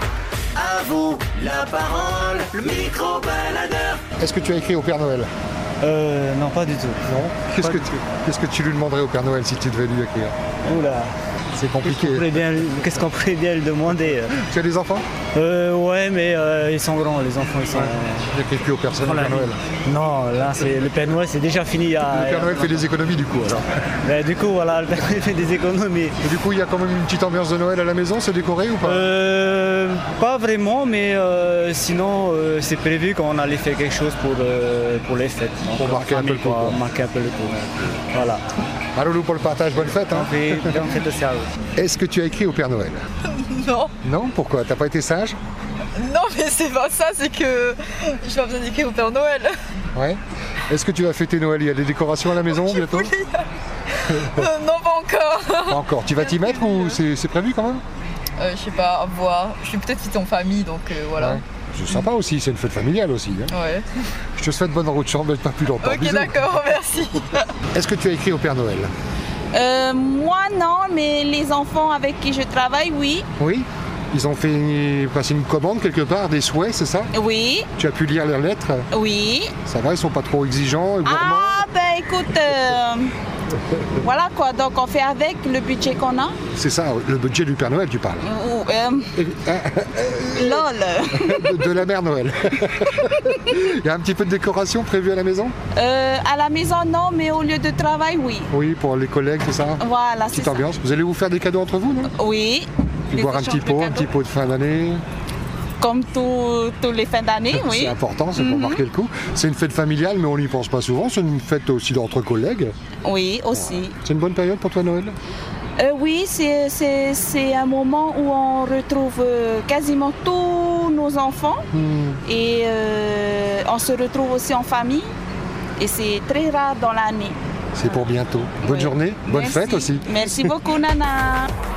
À vous la parole, le micro-baladeur. Est-ce que tu as écrit au Père Noël Euh, non, pas du tout. Non. Qu'est-ce Pas que, du tu, qu'est-ce que tu lui demanderais au Père Noël si tu devais lui écrire Oula. C'est Qu'est-ce qu'on pourrait bien, qu'est-ce qu'on pourrait bien le demander euh Tu as des enfants Euh, Ouais, mais euh, ils sont grands, les enfants, ils sont. Tu n'écris plus aux personnes au Voilà. Père Noël. Non, là, c'est le Père Noël, c'est déjà fini. il y a- Le Père Noël fait des économies du coup alors. Ben, du coup, voilà, le Père Noël fait des économies. Et du coup, il y a quand même une petite ambiance de Noël à la maison, c'est décoré ou pas Euh, pas vraiment, mais euh, sinon, euh, c'est prévu qu'on allait faire quelque chose pour, euh, pour les fêtes. donc, Pour en marquer un peu le famille, coup, quoi, quoi. Marquer un peu le coup. ouais. Voilà. Maloulou pour le partage, bonne fête. hein. Et bonne fête aussi à vous. Est-ce que tu as écrit au Père Noël Non, Non Pourquoi T'as pas été sage non mais c'est pas ça, c'est que je vais besoin d'écrire au Père Noël. Ouais. Est-ce que tu vas fêter Noël Il y a des décorations à la maison bientôt Euh, non pas encore. Pas encore. Tu vas t'y mettre ou c'est c'est prévu quand même Euh, je sais pas, à voir. Je suis peut-être vite en famille donc euh, voilà. Ouais. C'est sympa aussi, c'est une fête familiale aussi. hein. Ouais. Je te souhaite bonne route, je t'embête pas plus longtemps. Ok Bisous. d'accord, merci. Est-ce que tu as écrit au Père Noël Euh, moi non, mais les enfants avec qui je travaille, oui. Oui. Ils ont fait passer une commande quelque part, des souhaits, c'est ça Oui, Tu as pu lire leurs lettres oui. Ça va, ils sont pas trop exigeants, gourmands Ah ben écoute, euh, voilà quoi, donc on fait avec le budget qu'on a. C'est ça, le budget du Père Noël, tu parles. Ou, euh, lol. hein. De, de la mère Noël. Il y a un petit peu de décoration prévue à la maison Euh, à la maison non, mais au lieu de travail, oui. Oui, pour les collègues, tout ça. Voilà, Oh, c'est Petite ça. ambiance. Vous allez vous faire des cadeaux entre vous, non Oui. Puis Les boire un échanges petit de pot, un cadeaux. petit pot de fin d'année. Comme tous tous les fins d'année, oui. Mhm. C'est important, c'est pour marquer le coup. C'est une fête familiale, mais on n'y pense pas souvent. C'est une fête aussi d'entre collègues. Oui, aussi. C'est une bonne période pour toi, Noël Euh, oui, c'est- c'est c'est un moment où on retrouve euh, quasiment tous nos enfants. Hmm. Et euh, on se retrouve aussi en famille. Et c'est très rare dans l'année. C'est pour bientôt. Bonne Oui. journée, bonne Merci. fête aussi. Merci beaucoup, Nana.